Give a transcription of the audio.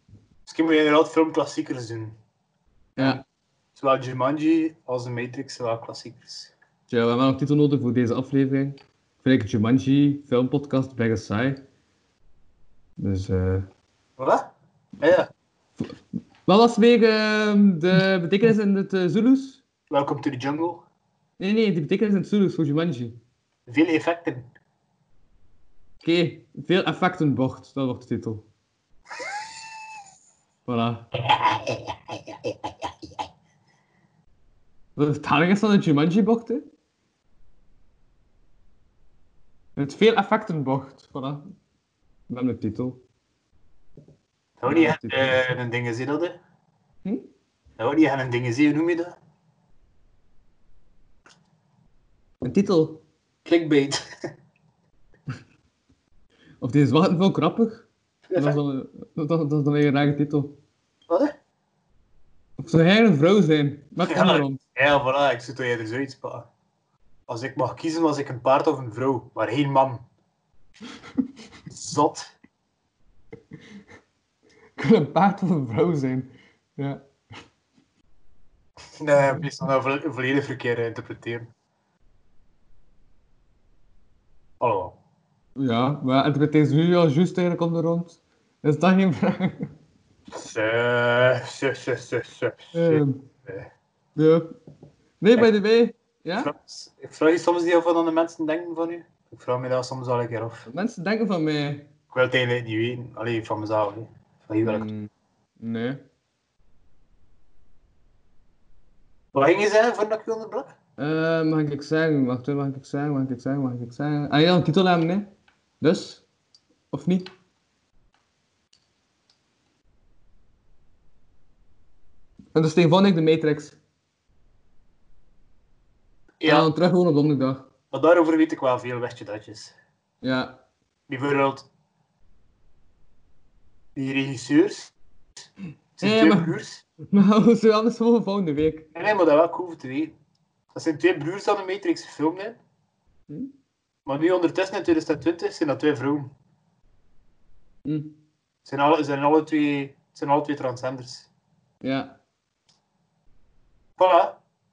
Misschien moet je inderdaad filmklassiekers doen. Ja. Zowel Jumanji als de Matrix zijn wel klassiekers. Tja, we hebben wel een titel nodig voor deze aflevering. Ik vind het Jumanji, filmpodcast, Black Sai. Dus, eh. Wat? Ja, ja. Wat was weer ehm, de betekenis in het eh, Zulus? Welcome to the Jungle. Nee, nee, de betekenis in het Zulus voor Jumanji. Veel effecten. Oké, veel effectenbocht, dat wordt de titel. Voilà. De vertaling is van de Jumanji-bocht, hè? Het veel effectenbocht, voilà. Dat is de titel. Tony had eh, een ding gezien, dat hè? Hm? Tony had een ding gezien, hoe noem je dat? Een titel. Clickbait. Of die is wel veel grappig. Dat is dan, dat, dat, dat is dan weer een rare titel. Wat? hè? Of zou hij een vrouw zijn? Met Ja. onderhand. Ja, voilà, ik zit dat jij er zoiets pa. Als ik mag kiezen, was ik een paard of een vrouw, maar geen man. Zot. Kan een paard of een vrouw zijn? Ja. Nee, wees dan nou vo- volledig verkeerd interpreteren. Hallo. Ja, maar interpreteer ze nu al juist eigenlijk om de rond. Is dat geen vraag? Se, se, se, se, se. Ehm, ja. Nee, by the way. Ja? Frans, Ik vraag je soms niet af wat dan de mensen denken van u. Ik vraag me dat soms al een keer af. Mensen denken van mij. Ik wil het eigenlijk niet weten, alleen van mezelf. hè. Van je welk. Mm, nee. Wat ging je zeggen voordat ik je onderbrak? Eh, mag ik zeggen? Wacht even, mag ik zeggen? Mag ik zeggen? Mag ik zeggen? Ah ja, een titel hebben, nee. Dus? Of niet? En dus tegen ik de Matrix. Ja. Ja, terug gewoon op donderdag. maar daarover weet ik wel veel, wist je datjes. Ja. bijvoorbeeld die regisseurs. Het zijn Ja, twee maar- broers. Maar we zullen Nou, anders voor volgende week. Nee, nee, maar dat wel cool te weten. Dat zijn twee broers die de Matrix gefilmd hebben. Hm? Maar nu ondertussen in 2020 zijn dat twee vrouwen. Hm. Zijn alle, zijn alle twee, zijn alle twee transgenders. Ja. Voilà.